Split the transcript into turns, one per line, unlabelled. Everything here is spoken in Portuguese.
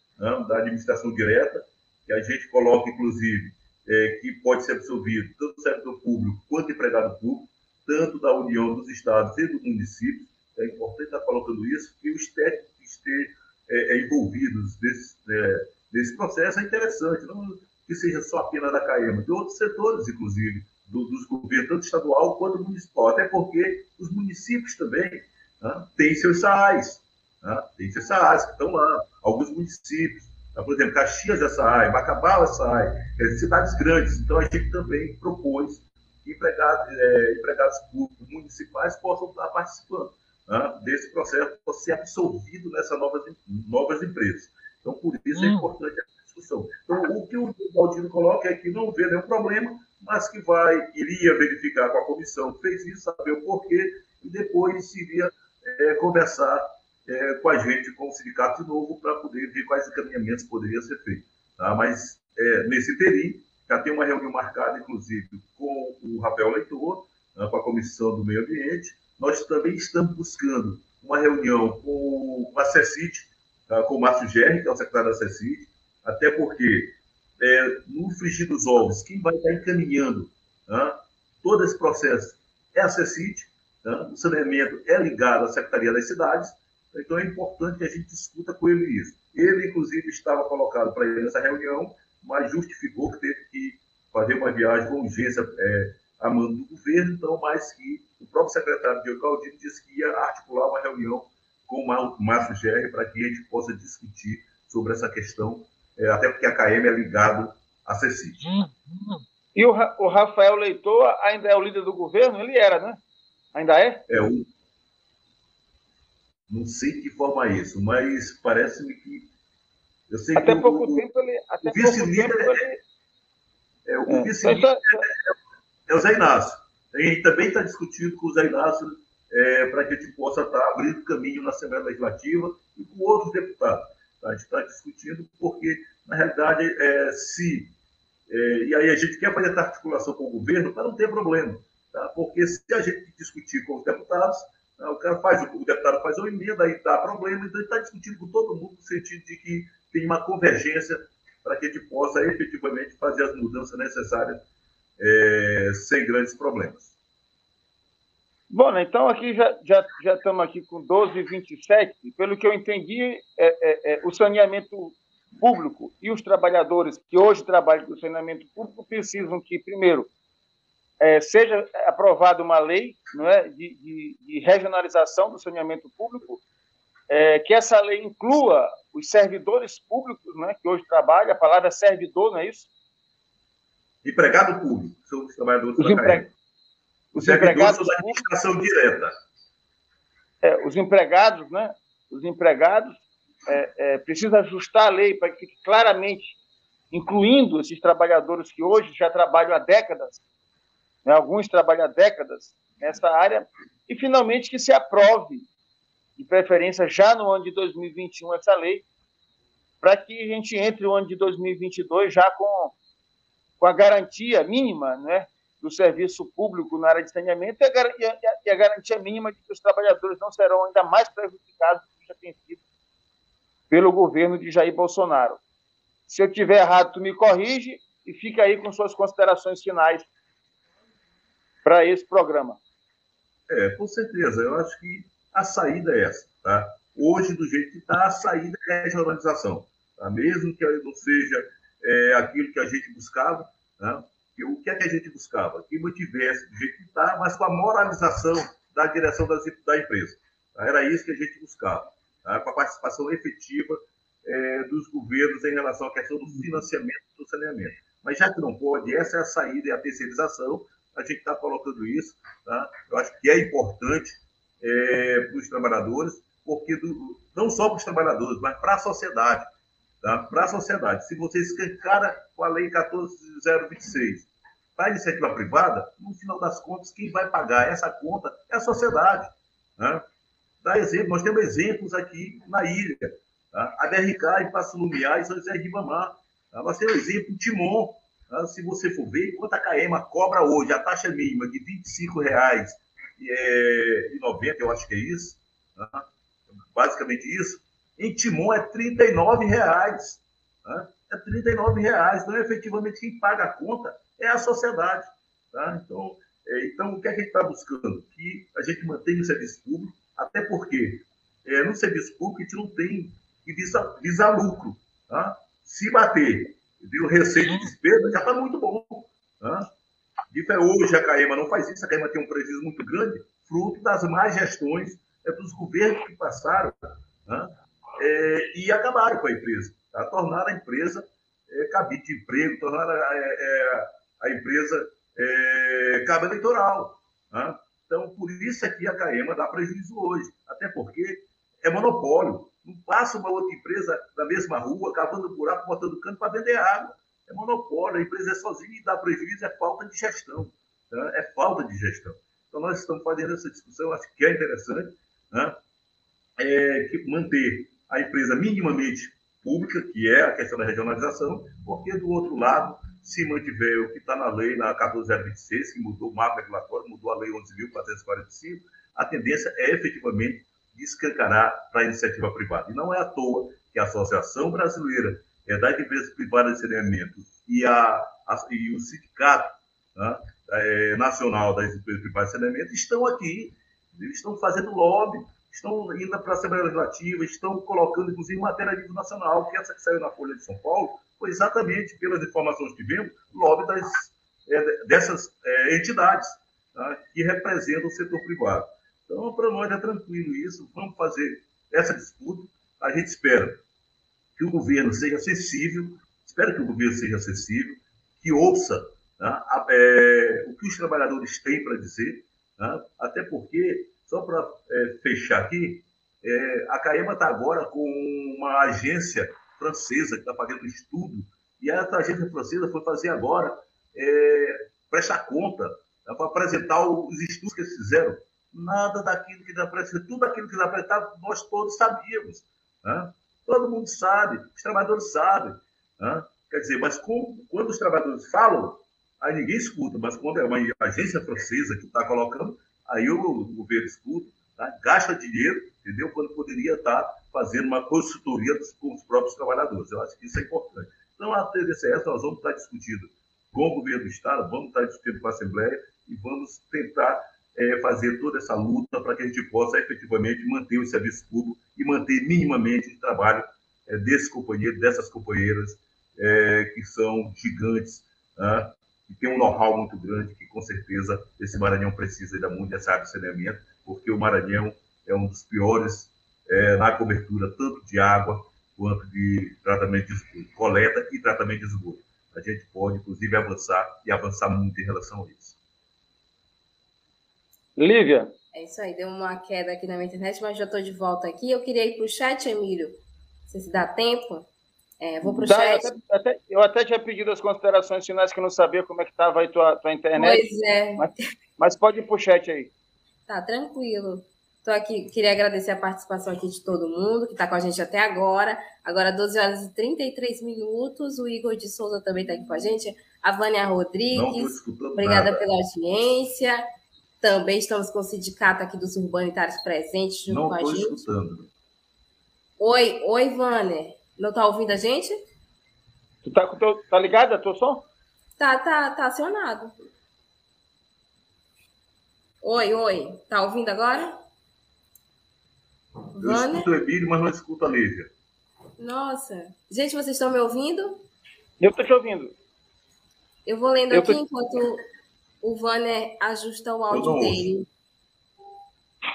né? da administração direta, que a gente coloca, inclusive, é, que pode ser absorvido tanto do setor público quanto empregado público, tanto da União dos Estados e dos municípios. É importante estar colocando isso, que os técnicos estejam é, é, envolvidos nesse, é, nesse processo é interessante, não que seja só apenas da CAEMA, de outros setores, inclusive, do, dos governos, tanto estadual quanto municipal, até porque os municípios também né, têm seus SAAs, né, têm seus SAAs que estão lá, alguns municípios por exemplo, Caxias essa área, Macabal essa área, é, cidades grandes. Então, a gente também propôs que empregados, é, empregados públicos municipais possam estar participando né, desse processo, para ser absorvido nessas novas, novas empresas. Então, por isso é hum. importante a discussão. Então, o que o Baldino coloca é que não vê nenhum problema, mas que vai, iria verificar com a comissão, fez isso, saber o porquê, e depois iria é, conversar é, com a gente, com o sindicato de novo, para poder ver quais encaminhamentos poderiam ser feitos. Tá? Mas é, nesse interim, já tem uma reunião marcada, inclusive, com o Rafael Leitor, né, com a Comissão do Meio Ambiente. Nós também estamos buscando uma reunião com a CECIT, tá, com o Márcio Gerri, que é o secretário da CECIT, até porque é, no frigir dos ovos, quem vai estar encaminhando né, todo esse processo é a CECIT, né, o saneamento é ligado à Secretaria das Cidades, então é importante que a gente discuta com ele isso. Ele, inclusive, estava colocado para ir nessa reunião, mas justificou que teve que fazer uma viagem com urgência é, a mando do governo, então, mais que o próprio secretário Diego Caldini disse que ia articular uma reunião com o Márcio Gerri para que a gente possa discutir sobre essa questão, até porque a KM é ligado à CECIT.
E o, o Rafael Leitor ainda é o líder do governo? Ele era, né? Ainda é?
É o. Não sei que forma é isso, mas parece-me que.
Eu sei até que pouco o, tempo ele. Até o vice-líder é, ele...
é, o é. vice-líder é, é, o Zé Inácio. A gente também está discutindo com o Zé Inácio é, para que a gente possa estar tá abrindo caminho na Assembleia Legislativa e com outros deputados. Tá? A gente está discutindo porque, na realidade, é, se é, e aí a gente quer fazer essa articulação com o governo para não ter problema. Tá? Porque se a gente discutir com os deputados, tá? o cara faz, o deputado faz uma emenda, aí dá problema, então ele está discutindo com todo mundo no sentido de que tem uma convergência para que a gente possa efetivamente fazer as mudanças necessárias é, sem grandes problemas.
Bom, né, então aqui já, já, já estamos aqui com 12,27. Pelo que eu entendi, é, é, é, o saneamento público e os trabalhadores que hoje trabalham no saneamento público precisam que, primeiro, é, seja aprovada uma lei não é, de, de, de regionalização do saneamento público, é, que essa lei inclua os servidores públicos né, que hoje trabalham, a palavra servidor, não é isso?
Empregado público, são os trabalhadores
os da empre... Os, empregados da
administração direta.
É, os empregados, né? Os empregados é, é, precisa ajustar a lei para que fique claramente, incluindo esses trabalhadores que hoje já trabalham há décadas, né, alguns trabalham há décadas nessa área, e finalmente que se aprove, de preferência já no ano de 2021, essa lei, para que a gente entre no ano de 2022 já com, com a garantia mínima né, do serviço público na área de saneamento e a, e a garantia mínima de que os trabalhadores não serão ainda mais prejudicados do que já tem sido pelo governo de Jair Bolsonaro. Se eu tiver errado, tu me corrige e fica aí com suas considerações finais para esse programa.
É, com certeza. Eu acho que a saída é essa. Tá? Hoje, do jeito que está, a saída é a regionalização. Tá? Mesmo que não seja é, aquilo que a gente buscava, o que é que a gente buscava? Que mantivesse do jeito que está, mas com a moralização da direção das, da empresa. Tá? Era isso que a gente buscava tá? com a participação efetiva é, dos governos em relação à questão do financiamento do saneamento. Mas já que não pode, essa é a saída, é a terceirização, a gente está colocando isso. Tá? Eu acho que é importante é, para os trabalhadores, porque do, não só para os trabalhadores, mas para a sociedade. Tá? Para a sociedade. Se você escancara com a Lei 14026 para a iniciativa privada, no final das contas, quem vai pagar essa conta é a sociedade. Né? Dá exemplo, nós temos exemplos aqui na ilha. Tá? A BRK em Passo Lumiar e São José de Ribamar. Tá? Nós temos exemplo em Timon. Tá? Se você for ver, quanto a CAEMA cobra hoje, a taxa mínima de R$ 25,90, é, eu acho que é isso. Tá? Basicamente isso. Em Timon é R$ 39,00. Tá? É R$ 39,00. Então, efetivamente, quem paga a conta é a sociedade. Tá? Então, é, então, o que, é que a gente está buscando? Que a gente mantenha o serviço público, até porque é, no serviço público a gente não tem que visa, visa lucro. Tá? Se bater viu, receita e despesa, já está muito bom. Tá? é hoje a CAEMA não faz isso, a CAEMA tem um prejuízo muito grande, fruto das más gestões é, dos governos que passaram? É, e acabaram com a empresa. Tá? Tornaram a empresa é, cabide de emprego, tornaram a, é, é, a empresa é, cabo eleitoral. Tá? Então, por isso é que a CAEMA dá prejuízo hoje, até porque é monopólio. Não passa uma outra empresa da mesma rua, cavando buraco, botando cano para vender água. É monopólio, a empresa é sozinha e dá prejuízo, é falta de gestão. Tá? É falta de gestão. Então, nós estamos fazendo essa discussão, acho que é interessante, né? é, que manter a empresa minimamente pública, que é a questão da regionalização, porque do outro lado, se mantiver o que está na lei, na 14026, que mudou o marco regulatório, mudou a lei 11.445, a tendência é efetivamente descancarar para a iniciativa privada. E não é à toa que a Associação Brasileira é, das Empresas Privadas de Saneamento e, a, a, e o Sindicato né, é, Nacional das Empresas Privadas de Saneamento estão aqui, eles estão fazendo lobby, estão indo para a Assembleia Legislativa, estão colocando, inclusive, matéria a nacional, que essa que saiu na Folha de São Paulo foi exatamente, pelas informações que tivemos, lobby das, é, dessas é, entidades tá, que representam o setor privado. Então, para nós é tranquilo isso, vamos fazer essa disputa. A gente espera que o governo seja sensível, espera que o governo seja sensível, que ouça né, a, é, o que os trabalhadores têm para dizer, né, até porque, só para é, fechar aqui, é, a CAEMA está agora com uma agência francesa que está fazendo estudo, e essa agência francesa foi fazer agora, é, prestar conta, para apresentar os estudos que eles fizeram nada daquilo que apresenta, tudo aquilo que apresentava, nós todos sabíamos. Né? Todo mundo sabe, os trabalhadores sabem. Né? Quer dizer, mas com, quando os trabalhadores falam, aí ninguém escuta, mas quando é uma agência francesa que está colocando, aí o, governo escuta, tá? gasta dinheiro, entendeu? Quando poderia estar tá fazendo uma consultoria dos, com os próprios trabalhadores. Eu acho que isso é importante. Então, a TDCS nós vamos estar discutindo com o governo do Estado, vamos estar discutindo com a Assembleia e vamos tentar é, fazer toda essa luta para que a gente possa efetivamente manter o serviço público e manter minimamente o trabalho é, desses companheiros, dessas companheiras é, que são gigantes, né, que têm um know-how muito grande, que com certeza esse Maranhão precisa da muito dessa área de saneamento, porque o Maranhão é um dos piores é, na cobertura tanto de água quanto de tratamento de esgoto, coleta e tratamento de esgoto. A gente pode, inclusive, avançar e avançar muito em relação a isso.
Lívia.
É isso aí, deu uma queda aqui na minha internet, mas já estou de volta aqui. Eu queria ir para o chat, Emílio. Sei se dá tempo. É, vou para o chat.
Eu até, até, eu até tinha pedido as considerações finais, que eu não sabia como é que estava aí tua, tua internet.
Pois é.
Mas, mas pode ir para o chat aí.
Tá, tranquilo. Estou aqui, queria agradecer a participação aqui de todo mundo que está com a gente até agora. Agora, 12 horas e 33 minutos. O Igor de Souza também está aqui com a gente. A Vânia Rodrigues. Obrigada
nada.
pela audiência. Também estamos com o sindicato aqui dos urbanitários presentes junto
Não
com a gente.
escutando.
Oi, oi, Vanner. Não está ouvindo a gente?
Tu tá, teu, tá ligado a teu som?
Tá, tá, tá acionado. Oi, oi. Tá ouvindo agora?
Eu
Vanner?
escuto o Emílio, mas não escuto a Lívia.
Nossa. Gente, vocês estão me ouvindo?
Eu tô te ouvindo.
Eu vou lendo
Eu
aqui
tô-
enquanto o Vanner ajusta o áudio dele.